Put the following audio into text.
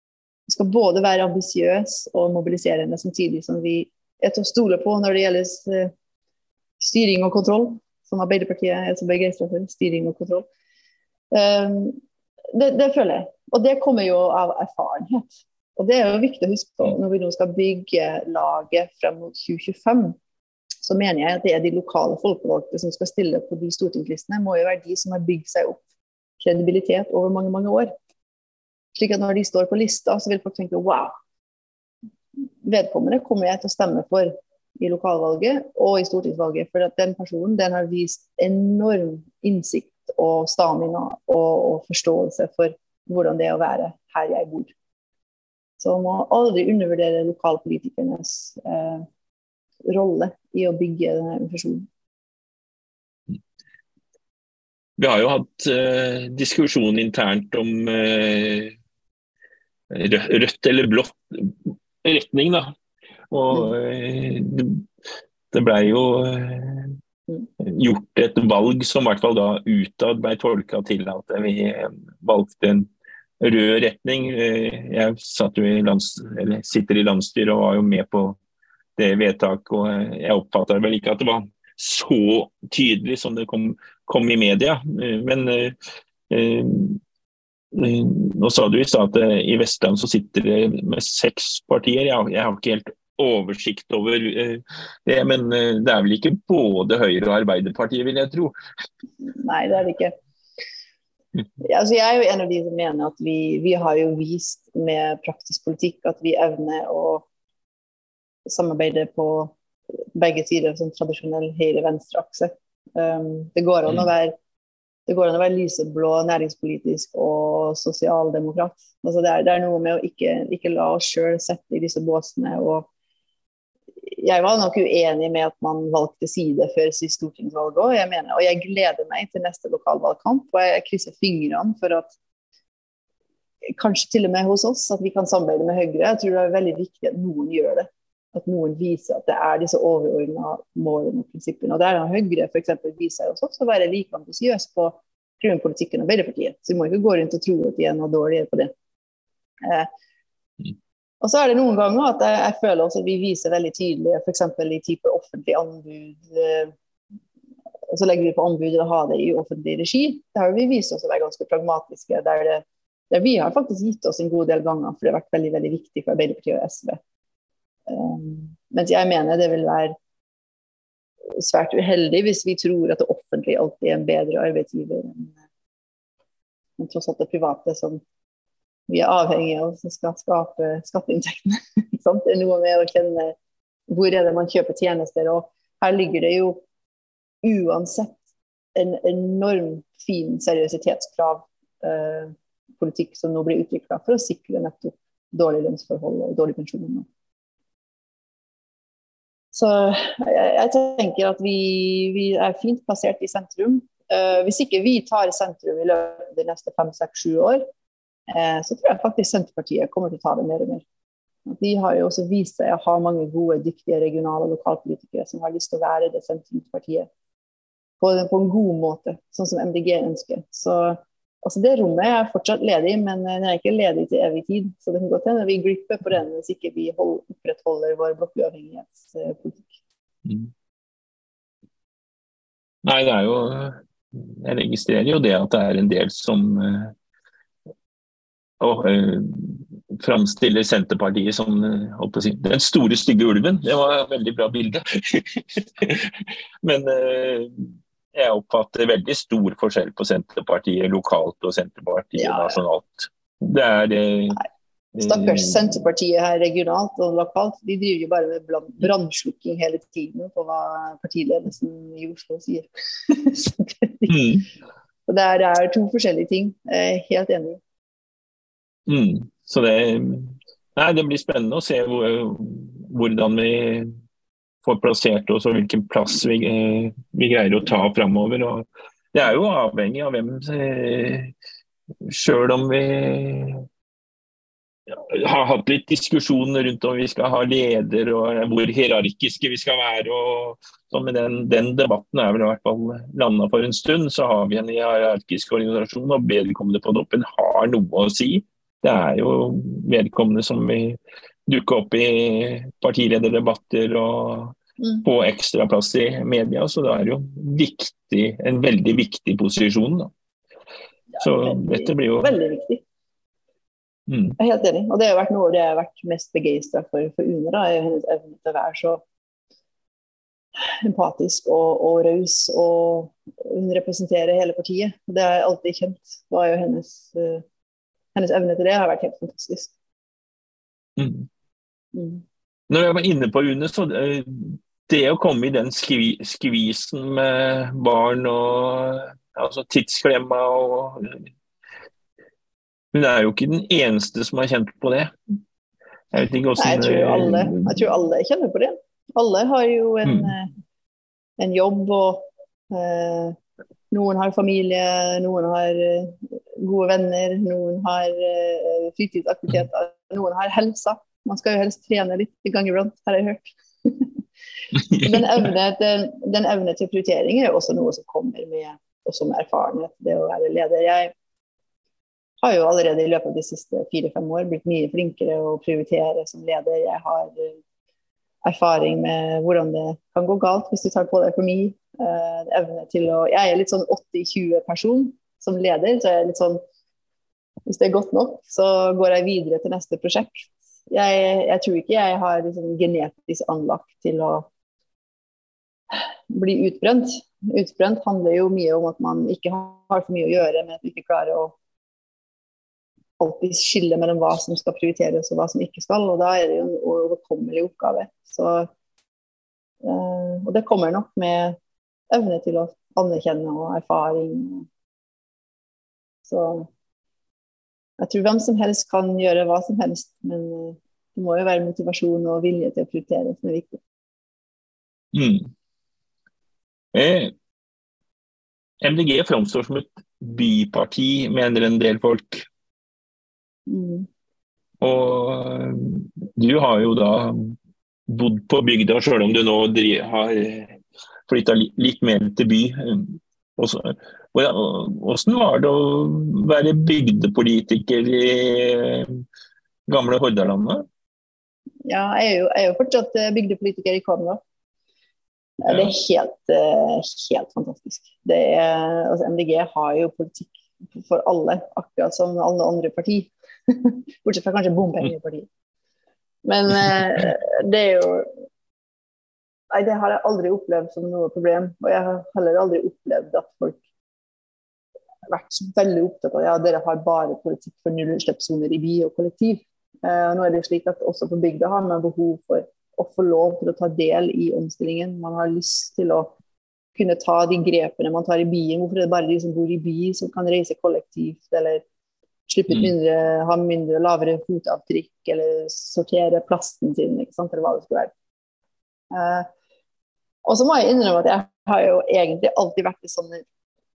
Vi skal både være ambisiøse og mobiliserende samtidig som vi er til å stole på når det gjelder eh, styring og kontroll, som Arbeiderpartiet er så begeistra for. Styring og kontroll. Det, det, føler jeg. Og det kommer jo av erfarenhet. Og det er jo viktig å huske på når vi nå skal bygge laget frem mot 2025 så mener jeg at det er de lokale folkevalgte som skal stille på de stortingslistene, må jo være de som har bygd seg opp kredibilitet over mange, mange år. Slik at når de står på lista, så vil folk tenke wow, vedkommende kommer jeg til å stemme for i lokalvalget og i stortingsvalget. For at den personen den har vist enorm innsikt og stamina og, og forståelse for hvordan det er å være her jeg bor. Så man må aldri undervurdere lokalpolitikernes eh, rolle i å bygge denne organisasjonen. Vi har jo hatt eh, diskusjon internt om eh, rødt eller blått retning, da. Og uh, det, det blei jo gjort et valg som i hvert fall da utad ble tolka til at vi valgte en rød retning. Jeg i lands, sitter i landsstyret og var jo med på det vedtaket. og Jeg oppfatta vel ikke at det var så tydelig som det kom, kom i media. Men eh, eh nå sa du i stad at i Vestland så sitter det med seks partier. Jeg, jeg har ikke helt oversikt over eh, det, men eh, det er vel ikke både Høyre og Arbeiderpartiet, vil jeg tro? Nei, det er det ikke. Ja, altså jeg er jo en av de som mener at vi, vi har jo vist med praktisk politikk at vi evner å samarbeide på begge sider som sånn tradisjonell høyre-venstre akse. Um, det går an å mm. være det går an å være lyseblå næringspolitisk og sosialdemokrat. Altså det, er, det er noe med å ikke, ikke la oss sjøl sette i disse båsene. og jeg var nok uenig med at man valgte side før sist stortingsvalg òg. Og jeg gleder meg til neste lokalvalgkamp. Og jeg krysser fingrene for at kanskje til og med hos oss at vi kan samarbeide med Høyre. Jeg tror det er veldig viktig at noen gjør det. At noen viser at det er disse overordna målene og prinsippene. Og der har Høyre f.eks. vist seg også å være like ambisiøs på klimapolitikken og Arbeiderpartiet. Så vi må ikke gå rundt og tro at de er noe dårligere på det. Eh. Og så er det noen ganger at jeg, jeg føler også at vi viser veldig tydelig, f.eks. i type offentlig anbud eh, og så legger vi på anbud og har det i offentlig regi. Der har vi vist oss å være ganske pragmatiske. Der, det, der, vi har faktisk gitt oss en god del ganger, for det har vært veldig veldig viktig for Arbeiderpartiet og SV. Um, mens jeg mener det vil være svært uheldig hvis vi tror at det offentlige alltid er en bedre arbeidsgiver enn, enn tross alt det private som vi er avhengig av som skal skape skatteinntektene. det er noe med å kjenne hvor er det man kjøper tjenester. og Her ligger det jo uansett en enorm fin seriøsitetskrav eh, politikk som nå blir utvikla for å sikre nettopp dårlige lønnsforhold og dårlige pensjoner. Så jeg, jeg, tenker at vi, vi, er fint plassert i sentrum. Uh, hvis ikke vi tar sentrum i løpet av de neste fem, seks, sju år, Eh, så tror jeg faktisk Senterpartiet kommer til å ta det mer og mer. De har jo også vist seg å ha mange gode, dyktige regionale og lokalpolitikere som har lyst til å være det sentrumspartiet på, på en god måte, sånn som MDG ønsker. Så altså Det rommet er fortsatt ledig, men det er ikke ledig til evig tid. Så det kan godt hende vi glipper på den hvis ikke vi hold, opprettholder vår blokkuavhengighetspolitikk. Mm. Nei, det er jo Jeg registrerer jo det at det er en del som eh, og uh, framstiller Senterpartiet som uh, si, den store, stygge ulven. Det var et veldig bra bilde. Men uh, jeg oppfatter veldig stor forskjell på Senterpartiet lokalt og Senterpartiet ja, ja. nasjonalt. Det er det Stakkars Senterpartiet her regionalt og lokalt. De driver jo bare med brannslukking hele tiden på hva partiledelsen i Oslo sier. mm. det, er, det, er, to forskjellige ting. Jeg er helt enig. Mm. Så det, nei, det blir spennende å se hvor, hvordan vi får plassert oss og hvilken plass vi, vi greier å ta framover. Det er jo avhengig av hvem eh, Sjøl om vi har hatt litt diskusjoner rundt om vi skal ha leder og hvor hierarkiske vi skal være. og sånn, Men den, den, debatten er vel i hvert fall landa for en stund. Så har vi en hierarkisk organisasjon, og vedkommende på toppen har noe å si det er jo vedkommende som vil dukke opp i partilederdebatter og mm. få ekstra plass i media. Så det er jo viktig, en veldig viktig posisjon. Da. Så veldig, dette blir jo Veldig viktig. Mm. Jeg er helt enig. Og det har vært noe av det jeg har vært mest begeistra for for Une. da, Hennes evne til å være så empatisk og, og raus. Og hun representerer hele partiet. Det har jeg alltid kjent. Det var jo hennes uh, hennes evne til det har vært helt fantastisk. Mm. Mm. Når jeg var inne på Une, så eh, det å komme i den skvi, skvisen med barn og altså tidsklemma og Hun er jo ikke den eneste som har kjent på det. Jeg vet ikke hvordan Nei, jeg tror, alle, jeg tror alle kjenner på det. Alle har jo en, mm. Eh, en jobb og eh, noen har familie, noen har eh, gode venner, noen har uh, fritidsaktiviteter, noen har helsa. Man skal jo helst trene litt i gang iblant, har jeg hørt. den, evne til, den evne til prioritering er også noe som kommer med også med erfarenhet, det å være leder. Jeg har jo allerede i løpet av de siste fire-fem år blitt mye flinkere å prioritere som leder. Jeg har uh, erfaring med hvordan det kan gå galt hvis du tar på deg for mye. Uh, evne til å Jeg er litt sånn 80-20-person som leder, så er jeg litt sånn Hvis det er godt nok, så går jeg videre til neste prosjekt. Jeg, jeg tror ikke jeg har liksom genetisk anlagt til å bli utbrent. Utbrent handler jo mye om at man ikke har for mye å gjøre, men at man ikke klarer å alltid skille mellom hva som skal prioriteres og hva som ikke skal. Og da er det jo en overkommelig oppgave. Så, øh, og det kommer nok med evne til å anerkjenne og erfaring. Så jeg tror hvem som helst kan gjøre hva som helst, men øh, det må jo være motivasjon og vilje til å prioritere som er viktig. Mm. Eh, MDG framstår som et byparti, mener en del folk. Mm. Og du har jo da bodd på bygda, sjøl om du nå har flytta litt mer til by. Hvordan var det å være bygdepolitiker i gamle Hordalandet? Ja, jeg er jo, jeg er jo fortsatt bygdepolitiker i Kvam. Det er helt, helt fantastisk. Er, altså MDG har jo politikk for alle, akkurat som alle andre partier. Bortsett fra kanskje bompengepartiet. Men eh, det er jo Nei, det har jeg aldri opplevd som noe problem. Og jeg har heller aldri opplevd at folk har vært så veldig opptatt av ja, dere har bare politikk for nullutslippssoner i by og kollektiv. Eh, nå er det slik at Også på bygda har man behov for å få lov til å ta del i omstillingen. Man har lyst til å kunne ta de grepene man tar i byen. Hvorfor er det bare de som bor i by som kan reise kollektivt, eller Slippe ut mm. mindre, ha mindre lavere fotavtrykk eller sortere plasten sin, ikke sant, eller hva det skulle være. Uh, og så må jeg innrømme at jeg har jo egentlig alltid vært i sånn